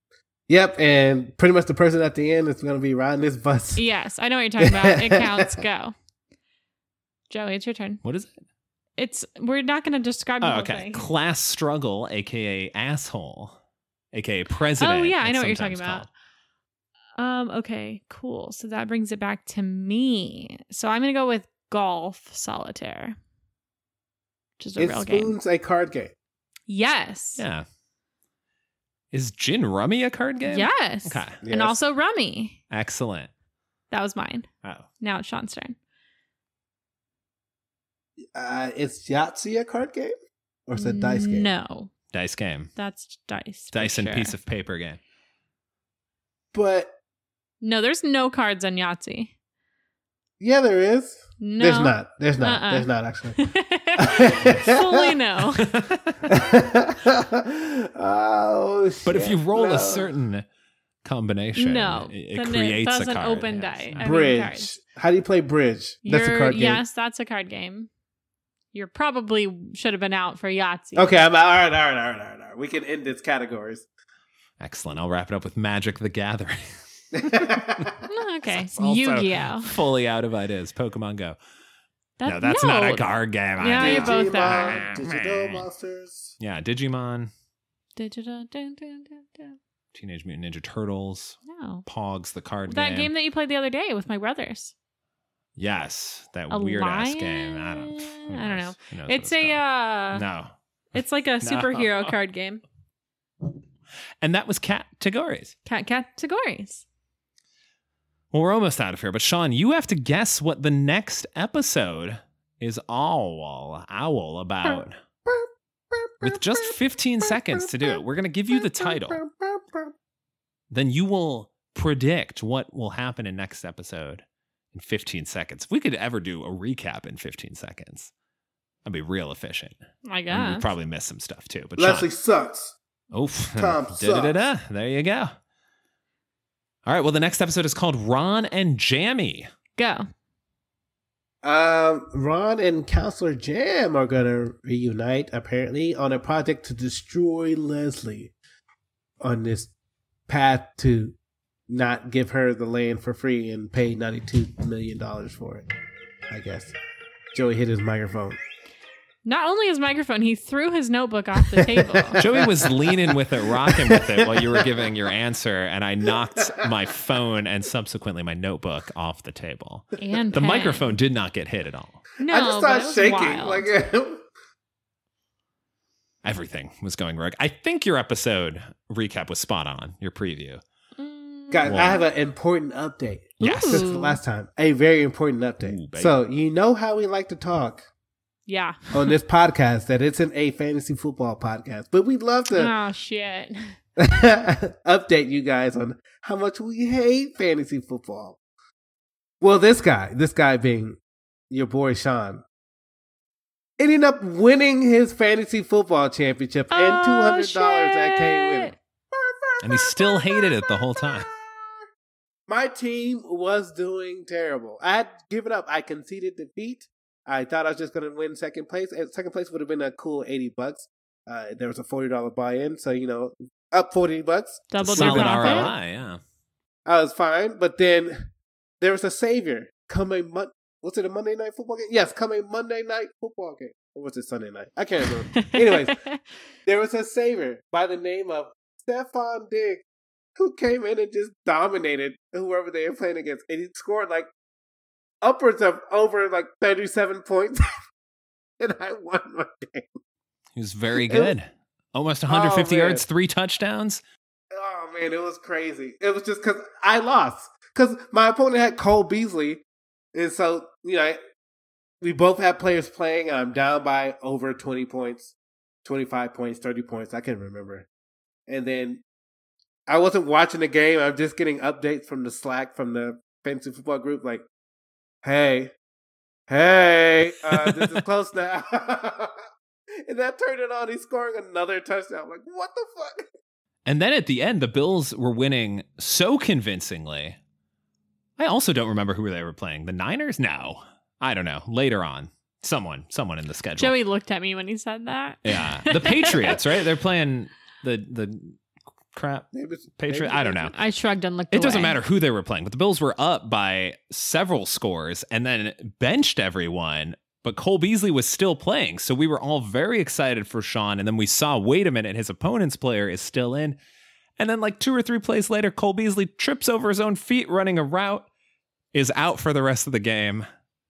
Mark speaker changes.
Speaker 1: Yep, and pretty much the person at the end is going to be riding this bus.
Speaker 2: Yes, I know what you're talking about. It counts. Go. Joey, it's your turn.
Speaker 3: What is it?
Speaker 2: It's we're not gonna describe the
Speaker 3: Oh,
Speaker 2: whole
Speaker 3: okay.
Speaker 2: thing.
Speaker 3: Class struggle, aka asshole, aka president.
Speaker 2: Oh, yeah, I
Speaker 3: it's
Speaker 2: know what you're
Speaker 3: sometimes
Speaker 2: talking about.
Speaker 3: called.
Speaker 2: Um, okay, cool. So that brings it back to me. So I'm gonna go with golf solitaire. Which is a
Speaker 1: Is
Speaker 2: real game.
Speaker 1: spoons a card game?
Speaker 2: Yes.
Speaker 3: Yeah. Is gin rummy a card game?
Speaker 2: Yes.
Speaker 3: Okay.
Speaker 1: Yes.
Speaker 2: And also rummy.
Speaker 3: Excellent.
Speaker 2: That was mine.
Speaker 3: Oh.
Speaker 2: Now it's Sean's turn.
Speaker 1: uh, is Yahtzee a card game or is it a dice game?
Speaker 2: No.
Speaker 3: Dice game.
Speaker 2: That's dice. for
Speaker 3: Dice and
Speaker 2: sure.
Speaker 3: piece of paper game.
Speaker 1: But
Speaker 2: No, there's no cards on Yahtzee.
Speaker 1: yeah, there is.
Speaker 2: No.
Speaker 1: There's not. There's not.
Speaker 2: Uh-uh.
Speaker 1: There's not actually.
Speaker 2: Fully no.
Speaker 1: oh, shit,
Speaker 3: But if you roll
Speaker 1: no.
Speaker 3: a certain combination,
Speaker 2: No,
Speaker 3: it,
Speaker 2: then
Speaker 3: it
Speaker 2: it
Speaker 3: creates a
Speaker 2: doesn't
Speaker 3: card.
Speaker 2: open die. I mean,
Speaker 1: bridge,
Speaker 2: cards.
Speaker 1: how do you play bridge? That's a
Speaker 2: You're-
Speaker 1: card game.
Speaker 2: Yes, that's a card game. You're probably should have been out for Yahtzee.
Speaker 1: Okay, I'm all right, all right, all right, all right, all right. We can end this categories.
Speaker 3: Excellent. I'll wrap it up with Magic the Gathering.
Speaker 2: Mm, Okay.
Speaker 3: It's also
Speaker 2: Yu-Gi-Oh.
Speaker 3: Fully out of ideas. Pokemon Go.
Speaker 2: Oh. That-
Speaker 3: no, that's not a card game. I
Speaker 2: Yeah,
Speaker 3: know.
Speaker 2: you're both
Speaker 1: Digimon,
Speaker 3: out.
Speaker 1: Digital monsters.
Speaker 3: Yeah, Digimon,
Speaker 2: Digital- dun, dun, dun, dun.
Speaker 3: Teenage Mutant Ninja Turtles,
Speaker 2: No.
Speaker 3: Pogs, the card
Speaker 2: That game that you played the other day with my brothers.
Speaker 3: Yes, that
Speaker 2: A
Speaker 3: weird ass
Speaker 2: lion?
Speaker 3: game. I don't. who
Speaker 2: I don't
Speaker 3: knows? Who knows what
Speaker 2: It's a
Speaker 3: called.
Speaker 2: uh
Speaker 3: no,
Speaker 2: it's like a superhero card game.
Speaker 3: and that was categories.
Speaker 2: Cat categories.
Speaker 3: Well, we're almost out of here, but Sean, you have to guess what the next episode is all owl about. With just 15 seconds to do it, we're going to give you the title. Then you will predict what will happen in next episode in 15 seconds. If we could ever do a recap in 15 seconds, that'd be real efficient.
Speaker 2: I
Speaker 3: And
Speaker 2: guess.
Speaker 3: We'd probably miss some stuff too. But Sean,
Speaker 1: Leslie sucks.
Speaker 3: Oof.
Speaker 1: Tom
Speaker 3: Da-da-da-da. There you go. All right. Well, the next episode is called Ron and Jammy.
Speaker 2: Go.
Speaker 1: Um, Ron and Counselor Jam are gonna reunite apparently on a project to destroy Leslie on this path to not give her the land for free and pay ninety two million dollars for it. I guess. Joey hit his microphone.
Speaker 2: Not only his microphone, he threw his notebook off the table.
Speaker 3: Joey was leaning with it, rocking with it while you were giving your answer, and I knocked my phone and subsequently my notebook off the table.
Speaker 2: and
Speaker 3: The
Speaker 2: pen.
Speaker 3: microphone did not get hit at all.
Speaker 2: No,
Speaker 1: I just
Speaker 2: but it
Speaker 1: started
Speaker 2: was
Speaker 1: shaking.
Speaker 2: wild.
Speaker 1: Like
Speaker 3: Everything was going wrong. I think your episode recap was spot on, your preview.
Speaker 2: Mm.
Speaker 1: Guys,
Speaker 3: Whoa.
Speaker 1: I have an important update.
Speaker 3: Yes.
Speaker 1: Since the
Speaker 2: Ooh.
Speaker 1: last time. A very important
Speaker 3: Ooh,
Speaker 1: update.
Speaker 3: baby.
Speaker 1: so you know how we like to talk.
Speaker 2: Yeah.
Speaker 1: on this podcast that it's an a fantasy football podcast, but we'd love to
Speaker 2: Oh shit. Uh.
Speaker 1: update you guys on how much we hate fantasy football. Well, this guy, this guy being your boy Sean, ended up winning his fantasy football championship and two
Speaker 2: Oh,
Speaker 1: hundred dollars that came with
Speaker 2: shit.
Speaker 1: it.
Speaker 3: And he still hated it the whole time.
Speaker 1: My team was doing terrible. I had given up. I conceded defeat. I thought I was just going to win second place. And second place would have been a cool eighty bucks. Uh, there was a forty dollar buy in, so you know, up forty bucks.
Speaker 2: Double
Speaker 3: Solid
Speaker 2: your
Speaker 3: ROI,
Speaker 2: profit.
Speaker 3: yeah.
Speaker 1: I was fine. But then there was a savior. Come a mon- was it a Monday night football game? Yes, come a Monday night football game. Or was it Sunday night? I can't remember. Anyways, there was a savior by the name of Stefan Diggs who came in and just dominated whoever they were playing against. And he scored like upwards of over like 37 points. and I won my game.
Speaker 3: He was very
Speaker 1: It-
Speaker 3: good. Almost 150
Speaker 1: Oh, man.
Speaker 3: yards, three touchdowns.
Speaker 1: Oh man, it was crazy. It was just because I lost because my opponent had Cole Beasley, and so you know we both had players playing. And I'm down by over twenty points, twenty five points, thirty points. I can remember, and then I wasn't watching the game. I'm just getting updates from the Slack from the fantasy football group, like, "Hey, hey, uh, this is close now." and I turned it on. He's scoring another touchdown. I'm like, what the fuck?
Speaker 3: And then at the end, the Bills were winning so convincingly. I also don't remember who they were playing. The Niners? No. I don't know. Later on, someone, someone in the schedule.
Speaker 2: Joey looked at me when he said that.
Speaker 3: Yeah. The Patriots, right? They're playing the the crap
Speaker 1: It was-
Speaker 3: Patriot. I don't know.
Speaker 2: I shrugged and looked
Speaker 3: It doesn't
Speaker 2: away.
Speaker 3: matter who they were playing, but the Bills were up by several scores and then benched everyone. But Cole Beasley was still playing. So we were all very excited for Sean. And then we saw, wait a minute, his opponent's player is still in. And then, like two or three plays later, Cole Beasley trips over his own feet running a route, is out for the rest of the game